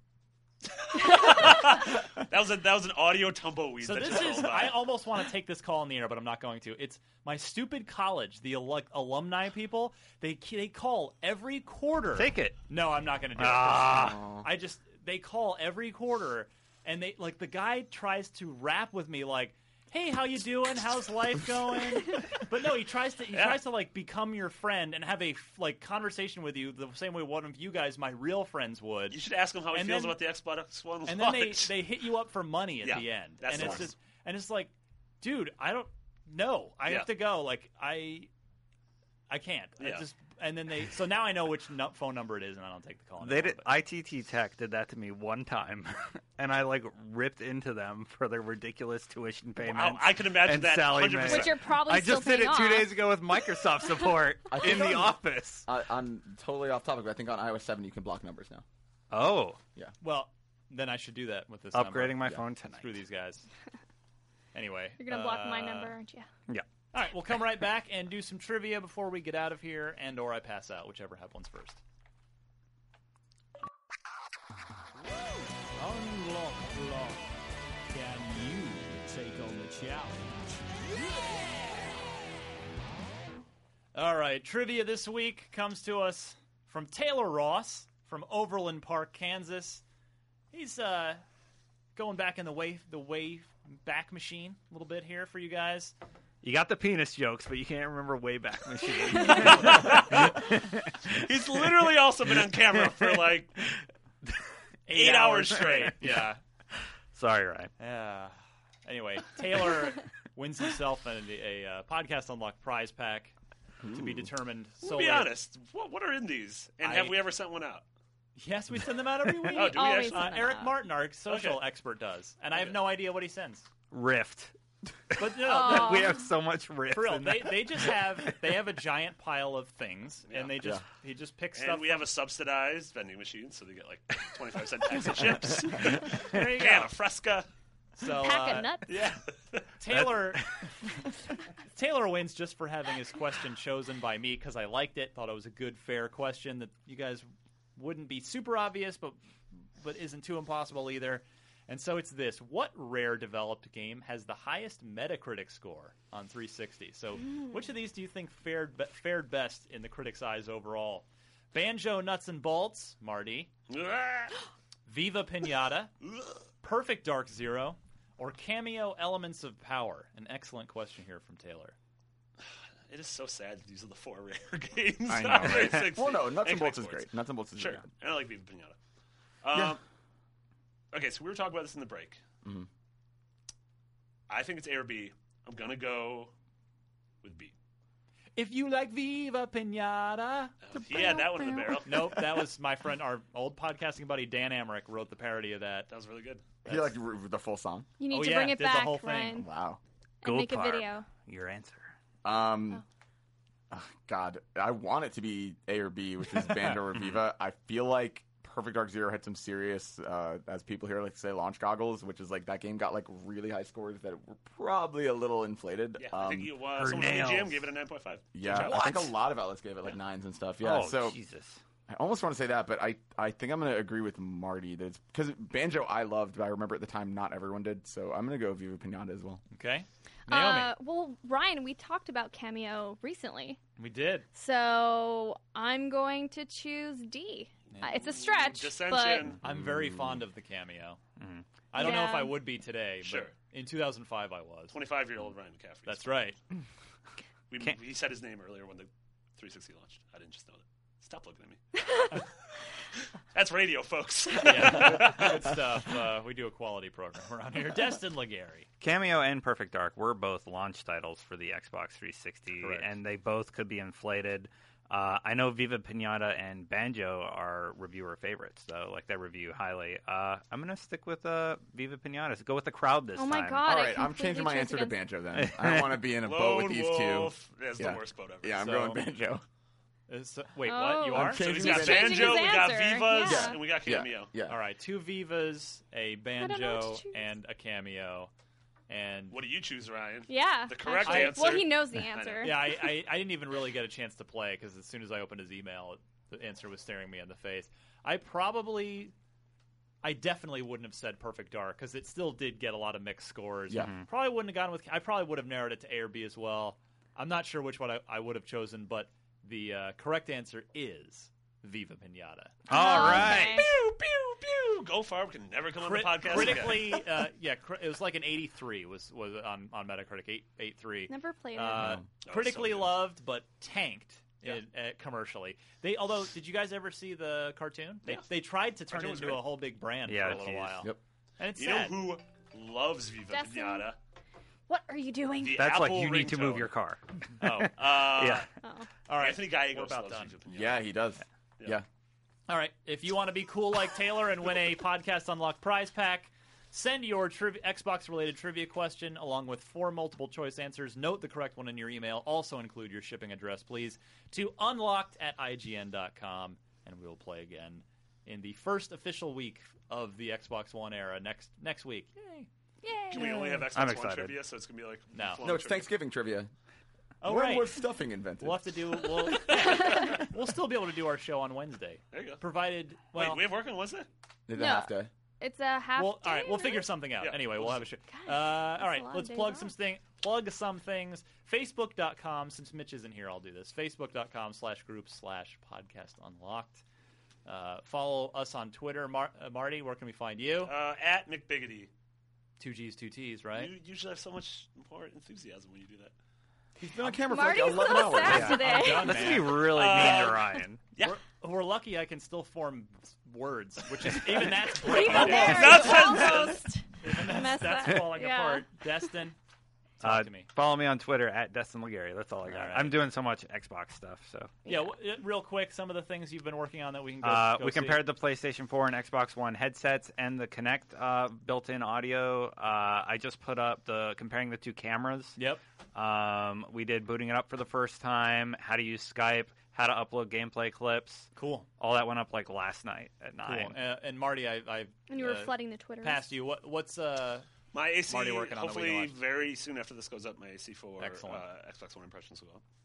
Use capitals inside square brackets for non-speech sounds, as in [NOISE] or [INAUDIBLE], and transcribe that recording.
Yeah. [LAUGHS] That was, a, that was an audio tumbleweed. So that this just rolled is. by. I almost want to take this call in the air, but I'm not going to. It's my stupid college, the alu- alumni people. They ca- they call every quarter. Take it. No, I'm not going to do Ah. it. I just they call every quarter, and they like the guy tries to rap with me like. Hey, how you doing? How's life going? but no, he tries to he tries to like become your friend and have a f- like conversation with you the same way one of you guys, my real friends, [LAUGHS] would. you should ask him how he And feels then- about the Xbox One and then launch. they, they hit you up for money at Yeah, the end that's and the it's worst. just and it's like dude i don't know i Yeah. have to go like i i can't Yeah. I just and then they so now i know which nu- phone number it is and i don't take the call They anymore, did. but- ITT Tech did that to me one time, [LAUGHS] and I like ripped into them for their ridiculous tuition payments. I can imagine and that Sally 100%. Mae. Which you're probably I still just did paying it two off. days ago with Microsoft [LAUGHS] support think in the I'm- office. I, I'm totally off topic, but I think on iOS 7 you can block numbers now. Oh, well then i should do that with this upgrading number. my Yeah. phone tonight. screw these guys [LAUGHS] anyway You're gonna block my uh, number, aren't you? Yeah. all right we'll come right back and do some trivia before we get out of here and or i pass out whichever happens first Unlock Lock. Can you take on the challenge? All right, trivia this week comes to us from Taylor Ross from Overland Park, Kansas. He's uh going back in the way the way back machine a little bit here for you guys. You got the penis jokes, but you can't remember Wayback [LAUGHS] [LAUGHS] Machine. [LAUGHS] He's literally also been on camera for like eight, hours straight. Yeah. Sorry, Ryan. Uh, anyway, Taylor wins himself a, a uh, podcast unlocked prize pack to be determined. We'll so be honest. What, what are in these? And have I- we ever sent one out? Yes, we send them [LAUGHS] out every week. Oh, do we always actually? send uh, them Eric out. Martin, our social expert, does, and I have Okay. no idea what he sends. Rift. But no, Aw. we have so much rift. for real, in that. they, they just have they have a giant pile of things, and they just he just picks And stuff. we have a subsidized vending machine, so they get like 25 cent [LAUGHS] packs of chips, from- there you can go. of Fresca. So, [LAUGHS] Pack uh, of nuts. [LAUGHS] Yeah. Taylor [LAUGHS] Taylor wins just for having his question chosen by me because I liked it, thought it was a good, fair question that you guys wouldn't be super obvious, but but isn't too impossible either. And so it's this: What rare developed game has the highest Metacritic score on 360? So, Hmm. which of these do you think fared be- fared best in the critics' eyes overall? Banjo Nuts and Bolts, [LAUGHS] Marty. Viva [LAUGHS] Pinata, Perfect Dark Zero, or Cameo Elements of Power? An excellent question here from Taylor. It is so sad that these are the four [LAUGHS] rare games. [LAUGHS] I know, on right? 360. Well, no, nuts and bolts is Xbox. great. Nuts and bolts is Sure. great. And I like Viva Pinata. Um, Okay, so we were talking about this in the break. Mm-hmm. I think it's A or B. I'm going to go with B. If you like Viva Pinata. He had that one in [LAUGHS] the barrel. nope, that was my friend, our old podcasting buddy Dan Amrick wrote the parody of that. That was really good. He like r- the full song. You need Oh, to yeah, bring it did the back, whole thing. Ryan, Wow. and Gold make a Parb, video. Oh. Your answer. Um, ah, God, I want it to be A or B, which is [LAUGHS] Band or Viva. I feel like Perfect Dark Zero had some serious, uh, as people here like to say, launch goggles, which is like that game got like really high scores that were probably a little inflated. Yeah, [LAUGHS] I think Um, you, uh, someone from the nails. GM gave it a 9.5. yeah, I think a lot of outlets gave it like nines and stuff. Yeah, oh, so Jesus. I almost want to say that, but I, I think I'm going to agree with Marty that it's because Banjo I loved, but I remember at the time not everyone did, so I'm going to go Viva Pinata as well. Okay? Naomi. Uh, well, Ryan, we talked about Cameo recently, we did. so I'm going to choose D. Uh, it's a stretch, but Dissension. I'm Mm. very fond of the cameo. Mm-hmm. I don't know if Yeah. I would be today, Sure. but in 2005 I was. 25 year old Ryan McCaffrey. [LAUGHS] That's right. We, Can't- he said his name earlier when the 360 launched. I didn't just know that. Stop looking at me. [LAUGHS] That's radio, folks. [LAUGHS] Yeah. Good stuff. Uh, we do a quality program around here. Destin Legary. Cameo and Perfect Dark were both launch titles for the Xbox 360, Correct. and they both could be inflated. Uh, I know Viva Pinata and Banjo are reviewer favorites, though. Like they review highly. Uh, I'm gonna stick with uh, Viva Pinata. Go with the crowd this time. oh my god! All I right, I'm completely changing my chose answer to against- Banjo [LAUGHS] then. I don't want to be in a boat with Lone these Wolf. That's Yeah. the worst boat ever. two. Yeah, I'm So- going Banjo. [LAUGHS] Uh, so- wait, Oh. what? You I'm are? So changing he's He's got changing his banjo, we got answer. vivas, Yeah. and we got Yeah, cameo. yeah. All right, two vivas, know what a to banjo, choose. and a cameo, and What do you choose, Ryan? Yeah, The correct actually. Well, answer. he knows [LAUGHS] the answer. yeah, I, I, I didn't even really get a chance to play because as soon as I opened his email, the answer was staring me in the face. I probably, I definitely wouldn't have said Perfect Dark because it still did get a lot of mixed scores. Yeah. Mhm. probably wouldn't have gone with. I probably would have narrowed it to A or B as well. I'm not sure which one I, I would have chosen, but the uh, correct answer is Viva Pinata. All right. Okay. Pew, pew, pew. Go far. We can never come Cri- on the podcast. [LAUGHS] critically, uh, yeah, cri- it was like an 83 was was on on Metacritic eight eight three. Never played it. Uh, so critically good. loved, but tanked. Yeah. In, uh, commercially, they although did you guys ever see the cartoon? They, Yeah. they tried to turn Cartoon it was into great. a whole big brand Yeah, for a little geez. while, Yep. and it's You know sad. who loves Viva Destin. Pinata? what are you doing? The That's like Apple you need to move ringtone. your car. Oh, Uh, [LAUGHS] yeah. all right, Anthony Gallegos We're about loves done. Viva Pinata. Yeah, he does. Yeah. All right, if you want to be cool like Taylor and win a podcast unlocked prize pack, send your triv- Xbox related trivia question along with four multiple choice answers. Note the correct one in your email. Also include your shipping address, please, to unlocked at IGN.com, and we will play again in the first official week of the Xbox One era next next week. [LAUGHS] Yay. Can we only have Xbox I'm One excited. trivia? So it's gonna be like No. long No, it's trivia. Thanksgiving trivia. Oh, when right. was stuffing invented? We'll have to do. We'll, [LAUGHS] we'll still be able to do our show on Wednesday, There you go. provided. Wait, Well, we have work on Wednesday. Did No. I have to? It's a half. Well, all day, right, we'll right? figure something out. Yeah, anyway, we'll we'll have a just- show. Gosh, Uh, all a right, lot of let's days plug off. some thing. Plug some things. Facebook.com. Since Mitch isn't here, I'll do this. Facebook.com slash group slash podcast unlocked. Uh, follow us on Twitter, Mar- uh, Marty. Where can we find you? Uh, at McBiggity Two G's, two T's, right? You usually have so much more enthusiasm when you do that. He's been on camera Marty's for like 11 so hours. sad today. I'm done, Let's man. be really mean Uh, to Ryan. Yeah. We're, we're lucky I can still form words, which is even [LAUGHS] that's breaking Even down. there, Not you sentences. almost messed That's up. falling yeah. apart. Destin, talk Uh, to me. Follow me on Twitter at Destin Legary. That's all I got. All right. I'm doing so much Xbox stuff. So Yeah, w- uh, real quick, some of the things you've been working on that we can go. uh, go we see. compared the PlayStation 4 and Xbox One headsets and the Kinect uh, built-in audio. Uh, I just put up the comparing the two cameras. Yep. Um, we did booting it up for the first time. How to use Skype. How to upload gameplay clips. Cool. All that went up like last night at Cool. nine. Uh, and Marty, I, I And you were uh, flooding the Twitter. past you. What what's uh? My AC, Marty working on it, we hopefully, can watch. very soon after this goes up, my AC for uh, Excellent. Xbox One impressions will go up.